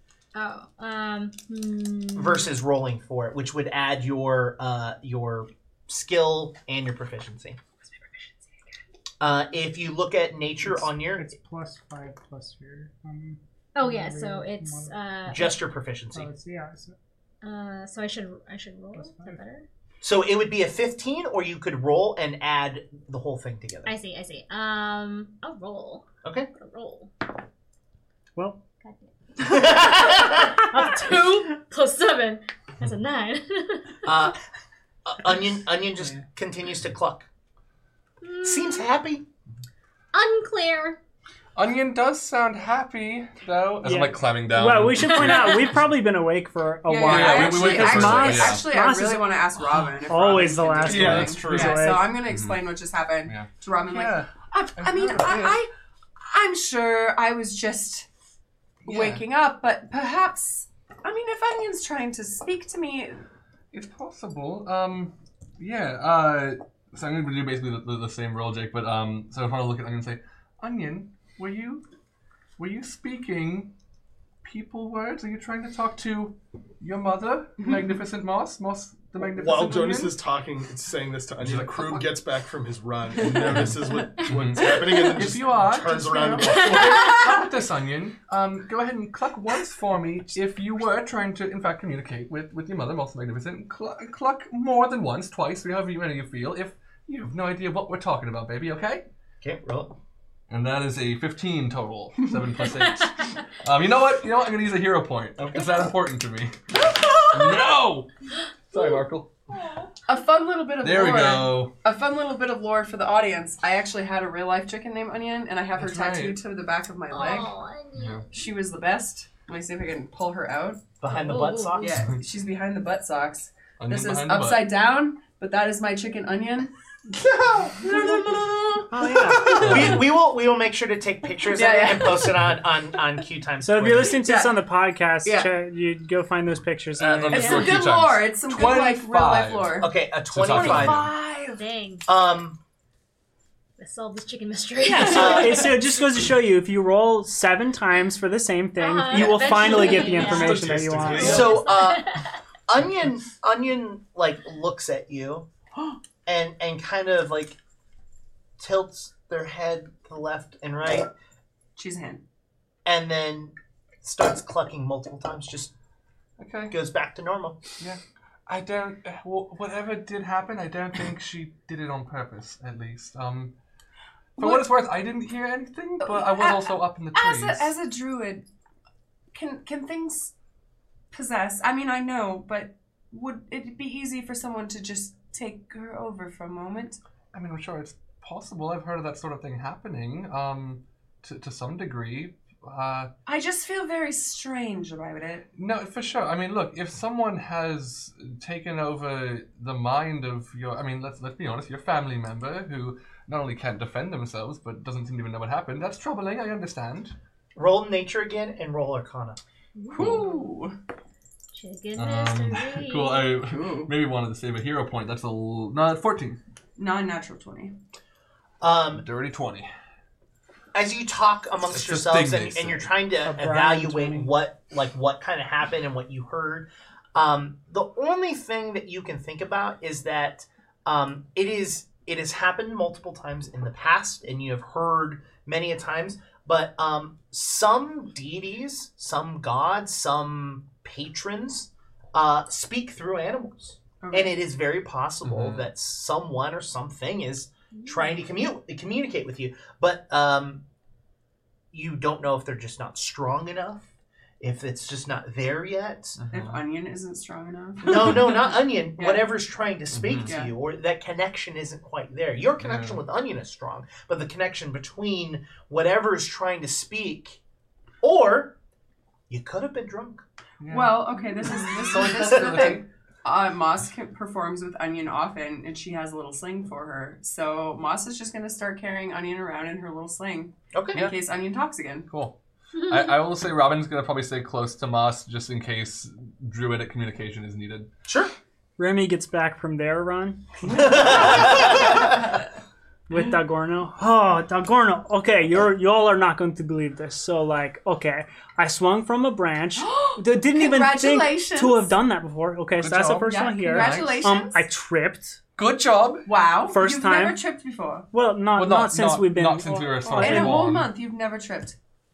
Oh, um, hmm. versus rolling for it, which would add your uh, your skill and your proficiency. Uh, if you look at nature on your it's plus five plus your. Um, oh yeah, so it's uh, just your proficiency, so it's, yeah, it's uh, so I should I should roll. Is that five. better? so it would be a fifteen, or you could roll and add the whole thing together. I see, I see. Um, I'll roll. Okay. I'll roll. well. God damn. uh, That's two plus seven. That's a nine. uh, onion, onion just continues to cluck. Seems happy. Unclear. Onion does sound happy, though. As I'm like Yeah. climbing down. Well, we should point out we've probably been awake for a while. Oh, yeah, I we- we actually, wake up actually, early, yeah. actually, Ross I is really want to ask Robin. If always Robin the can last do one. Yeah, anything. that's true. Yeah, He's so always- I'm going to explain what just happened Mm-hmm. Yeah. to Robin. Like, Yeah. I, I mean, I, Yeah. I, I'm sure I was just Yeah. waking up, but perhaps. I mean, if Onion's trying to speak to me, It's possible. Um, yeah. Uh, so I'm gonna do basically the, the, the same role, Jake. But um, so if I want to look at, I'm gonna say, Onion, were you, were you speaking people words? Are you trying to talk to your mother, Mm-hmm. Magnificent Moss, Moss the Magnificent? While Jonas Onion? is talking, it's saying this to Onion. She's The like, crew "What?" gets back from his run and notices what, what's happening and then If just you are, turns just around. and now- walks away. Come with this onion. Um, go ahead and cluck once for me if you were trying to, in fact, communicate with, with your mother, Most Magnificent. Cluck, cluck more than once, twice, however many you feel, if you have no idea what we're talking about, baby, okay? Okay, roll. And that is a 15 total. 7 plus 8. Um, you know what? You know what? I'm going to use a hero point. Is that important to me? no! Sorry, Markle. a fun little bit of There we lore. go. A fun little bit of lore for the audience. I actually had a real life chicken named Onion, and I have her That's right. tattooed to the back of my leg. She was the best. Let me see if I can pull her out. Behind the butt socks. Yeah, she's behind the butt socks. Onion This is behind the butt. upside down, but that is my chicken onion. Oh, yeah. we, we will we will make sure to take pictures Yeah, of yeah. it and post it on on on Q time. So if you're listening to this Yeah. on the podcast, Yeah. check- you go find those pictures. Uh, and- It's Yeah. some Two good times. lore. It's some good like real life 25. lore. okay, a So it's not twenty-five. fine. Dang. Um, Let's solve this chicken mystery. Yeah, so it's, so it just goes to show you if you roll seven times for the same thing, Uh-huh. you will Eventually, finally get the yeah. information that you want. Yeah. so uh, onion onion like looks at you, and and kind of like tilts their head to left and right, She's in. and then starts clucking multiple times. Just Okay. goes back to normal. I don't. Well, whatever did happen, I don't think she did it on purpose. At least, um, for what, What- it's worth, I didn't hear anything, but I was Uh, also up in the As trees. a, as a druid, can can things possess? I mean, I know, but would it be easy for someone to just take her over for a moment? I mean, I'm sure it's possible. I've heard of that sort of thing happening, um, to to some degree. Uh, I just feel very strange about it. no, for sure. I mean, look, if someone has taken over the mind of your, I mean, let's let's be honest, your family member who not only can't defend themselves but doesn't seem to even know what happened. That's troubling. I understand. Roll nature again and roll arcana. Ooh. Chicken Um, mystery. cool. I maybe wanted to save a hero point. That's a l- no, fourteen. Non-natural twenty. Um, Dirty twenty. as you talk amongst It's a yourselves thing and, they and you're say. trying to A brown evaluate twenty. what like what kind of happened and what you heard um, the only thing that you can think about is that um, it is it has happened multiple times in the past and you have heard many a times but um, some deities some gods some patrons uh, speak through animals and it is very possible Mhm. that someone or something is Mm-hmm. trying to commu- communicate with you but um, you don't know if they're just not strong enough if it's just not there yet If onion isn't strong enough. no no not onion Yeah. whatever's trying to speak Mhm. to Yeah. you or that connection isn't quite there your connection Yeah. with onion is strong but the connection between whatever is trying to speak or you could have been drunk Well, okay, this is this, this is the thing. Uh, Moss can, performs with Onion often, and she has a little sling for her. So Moss is just gonna start carrying Onion around in her little sling okay Yeah. in case Onion talks again. Cool. I, I will say Robin's gonna probably stay close to Moss just in case druidic communication is needed. sure Remy gets back from their run with Mm-hmm. Dagorno. Oh, Dagorno. Okay, you're y'all are not going to believe this. So like, okay, I swung from a branch. D- Didn't even think Congratulations. to have done that before. Okay, so Good that's the job. first Yeah, one here. congratulations! Um, I tripped. Good job. wow, first you've time. never tripped before. Well, not Well, not, not- since not- we've been not since we were assaulted. In a Go whole on. month, you've never tripped.